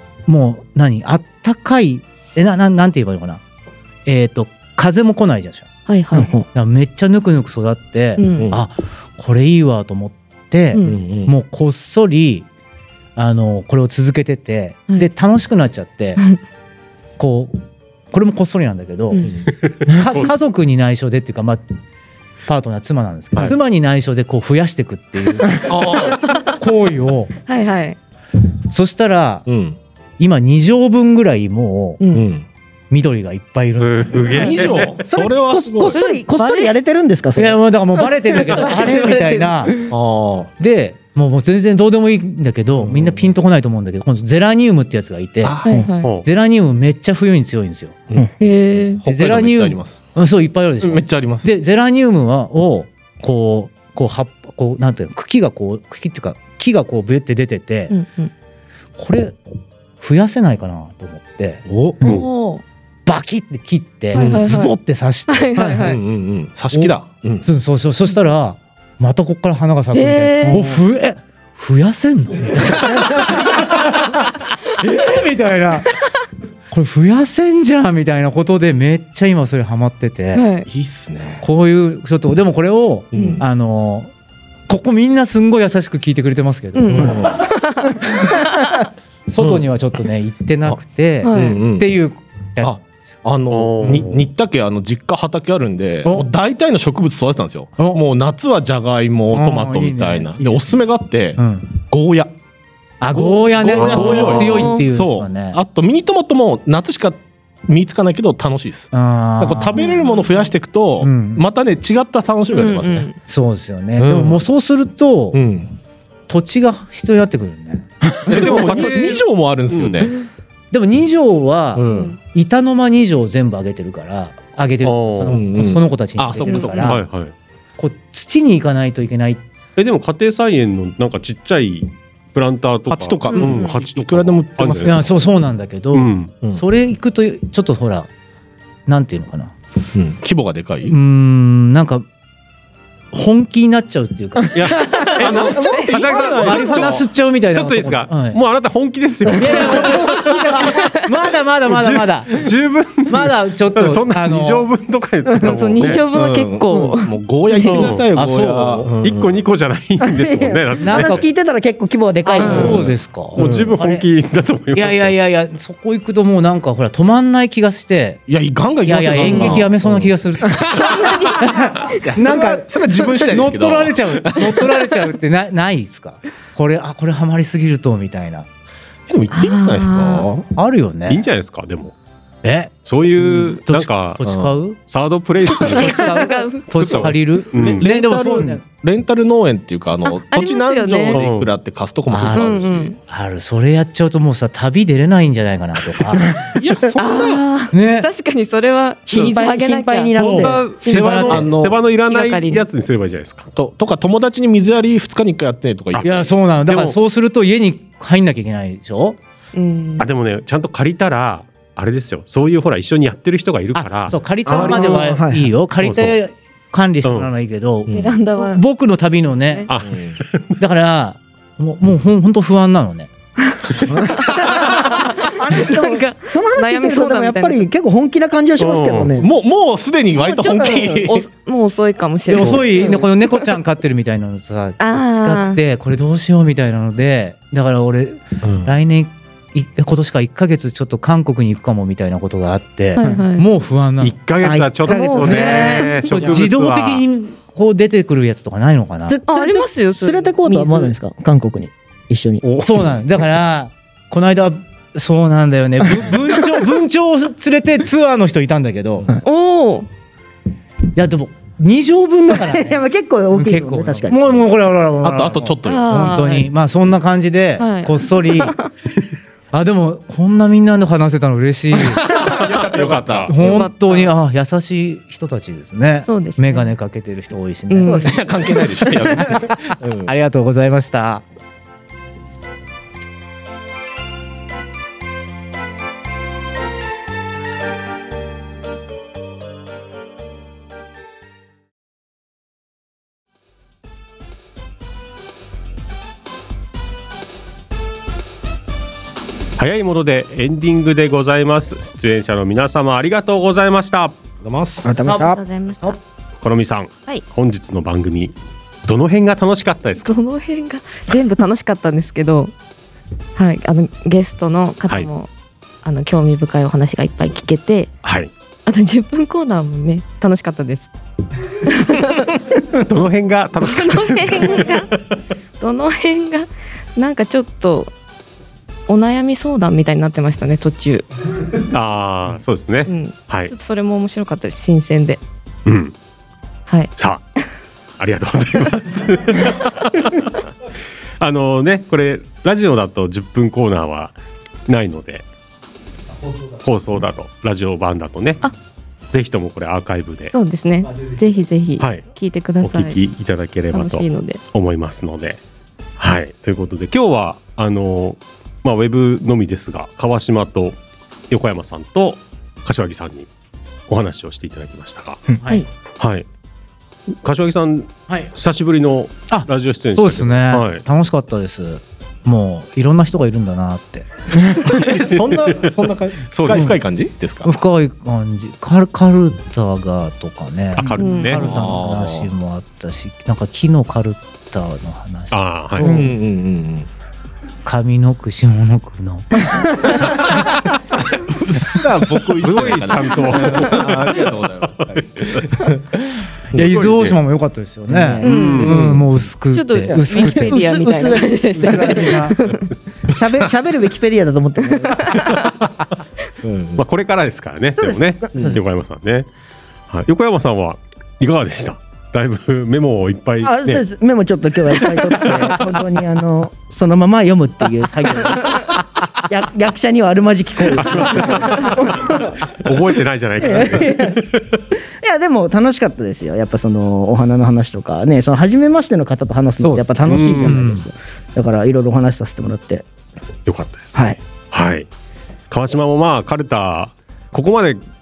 もう何あったかいえななんなんて言えばいいのかなえっ、と風も来ないじゃんはいはい。だからめっちゃぬくぬく育って、うんあこれいいわと思って、ううんんうんもうこっそりあのこれを続けてて、はいで楽しくなっちゃって、うんこうこれもこっそりなんだけど、うんか家族に内緒でっていうか、まあ、パートナー妻なんですけど、はい妻に内緒でこう増やしていくっていう行為をはいはい。そしたらうん今2畳分ぐらいもうう。うんん緑がいっぱいいるんですよすげ以え。上それそれはすこごっいそりこっそりやれてるんですか。そいれや。もうだからもうバレてんだけど あれみたいな。あでもうもう全然どうでもいいんだけど、みんなピンとこないと思うんだけどこのゼラニウムってやつがいてはいはほうゼラニウムめっちゃ冬に強いんですよ。い。へえ。あゼラニウムありますうんそういっぱいあるでしょ。めっちゃありますでゼラニウムはをこうこう葉っぱこうなんていうの茎がこう茎っていうか木がこうブエって出てて、うんうん。これ増やせないかなと思っておおお。バキって切って、はいはいはいズボって刺して、はいはいはうい。んうんうん挿し木だうんそうそうそうそしたらまたこっから花が咲くみたいな、へーおふえ増やせんのみたいなえーみたいな これ増やせんじゃんみたいなことでめっちゃ今それハマってて、はい。いいっすねこういうちょっとでもこれを、うんあのここみんなすんごい優しく聞いてくれてますけど、うん外にはちょっとね行ってなくて、はうんうんっていうやああのおーに新田家あの実家畑あるんでおもう大体の植物育てたんですよおもう夏はじゃがいもおートマトみたいないいねでおすすめがあってつ、うん、ゴーヤあゴーヤねゴーヤゴーヤ強強いいっていうんですそようねあとミニトマトも夏しか実つかないけど楽しいですあなんーかこう食べれるもの増やしていくとうんまたね違った楽しみが出ますねそうですようね、んでももうそうすると、うん土地が必要になってくるよねえでも2畳もあるんですよねでも2畳うはん板の間2畳全部あげてるから、あげてるおーその,、うんうんその子たちにああげてるそっかかそっらかはいはいこう土に行かないといけないえでも家庭菜園のなんかちっちゃいプランターとか鉢とかうん、鉢鉢ととかかいくらでも売ってますいよやそうそうなんだけど、うん、うんそれ行くとちょっとほらなんていうのかなうん規模がでかういーんなんか本気になっちゃうっていうかいやあ のちょっと今のはマリファナ吸っちゃうみたいなちょっといいですか、はいもうあなた本気ですよ まだまだまだまだ十分まだちょっとそんなあ2の畳分とか言ってたそうもん二ね畳分は結構、もうゴーヤ行ってくださいよあゴーヤそううん1個2個じゃないんですもんねだってねなんか話聞いてたら結構規模はでかいですあよそうですかもう十分本気だと思いますいやいやいややいやそこ行くともうなんかほら止まんない気がしていやガンガン行きますよいやガンいやガン演劇やめそうな気がする、なんかそれは自分次第で乗すっけど取られちゃう乗っ取られちゃうってなないですかこれあこれハマりすぎるとみたいなえでも行っていいんじゃないですかあるよいいんねじゃないですかでもえそういう土なん地か土地買うサードプレイス土地買う土地借りるうんレねレンでもタそうねルレンタル農園っていうかあのああ土り地ますよね何畳でいくらって貸すとこも結構あるうんうしんあるそれやっちゃうともうさ旅出れないんじゃないかなとかいやそんなあねー確かにそれは水心あ配げな心きゃ配になって世話あのの世話のいらないやつにすればいいじゃないですかととか友達に水やり2日に1回やってとか言っいてやそうなのだからでもそうすると家に入んなきゃいけないでしょうんあでもねちゃんと借りたらあれですよそういうほら一緒にやってる人がいるからあそう借りたまではいいよ借りて管理してもらわないけど、ベランダは僕の旅のねねあだからもうもうほんほんと不安なのねあれでもなんか その話聞いてるとでもやっぱり結構本気な感じはしますけどね。もうもうすでに割と本気おもう遅いかもしでれない遅いねこの猫ちゃん飼ってるみたいなのさ近あくーてこれどうしようみたいなのでだから俺来年い今年か1ヶ月ちょっと韓国に行くかもみたいなことがあって、はいはいもう不安なの1ヶ月はちょっとね植物は自動的にこう出てくるやつとかないのかなつあありますよそれ連れてこうとは思わないですか韓国に一緒に。そうなんだからこの間そうなんだよねぶ文鳥 文鳥を連れてツアーの人いたんだけどおおいやでも2畳分だか ら、いやね、まあ結構大きいです結もん構ね確かに。もうもうこれほらほらほらあとあとちょっとよ本当にまあそんな感じではいこっ そりあでもこんなみんなで話せた の嬉しいよかった本当にあ優しい人たちですねそうですね眼鏡かけてる人多いしね、うん関係ないでしょいや別 にうんありがとうございました早いものでエンディングでございます出演者の皆様ありがとうございましたあ食べましありがたとうございましたこのみさん、はい本日の番組どの辺が楽しかったですかどの辺が全部楽しかったんですけど、はい、あのゲストの方も、あの興味深いお話がいっぱい聞けてはいあと10分コーナーもね楽しかったです。 どの辺が楽しかどの辺がどの辺がなんかちょっとお悩み相談みたいになってましたね途中、った ああそうですね、うん、ちはいょっとそれも面白かったです新鮮で、うんはい、さあありがとうございます あのねこれラジオだと10分コーナーはないので放送だとラジオ版だとねあぜひともこれアーカイブでそうですねぜひぜひはい聞いてくおださい、聞きいただければ楽としいので思いますので。はい、ということで今日はあの、まあ、ウェブのみですが川島と横山さんと柏木さんにお話をしていただきましたが、はいはい、柏木さんはい久しぶりのあラジオ出演そうですね、はい楽しかったですもういろんな人がいるんだなって そんなそんな感じそう深でいす深い感じですか深い感じカルカルタがとかねあカルタね、カルタの話もあったしなんか木のカルタの話あーはい、うんうんうん上の句下の句のうっすら僕すごいちゃんとありがとうございますはいいや伊豆大島も良かったですよね、ううんんうんもう薄くちょっとウてィ薄くキペてディアみたいな感じでしたよね喋喋るウィキペディアだと思ってる。まあ、これからですからねでもねそうです横山さんね、はい、横山さんはいかがでしただいぶメモをいっぱい、ね、あそうですメモちょっと今日はいっぱい取って本当にあのそのまま読むっていう 作業役役者にはあるまじき行為をしました覚えてないじゃないかないやでも楽しかったですよやっぱそのお花の話とかねその初めましての方と話すのってやっぱ楽しいじゃないですかだからいろいろお話しさせてもらってよかったですはいはい川島もまあカルタここまで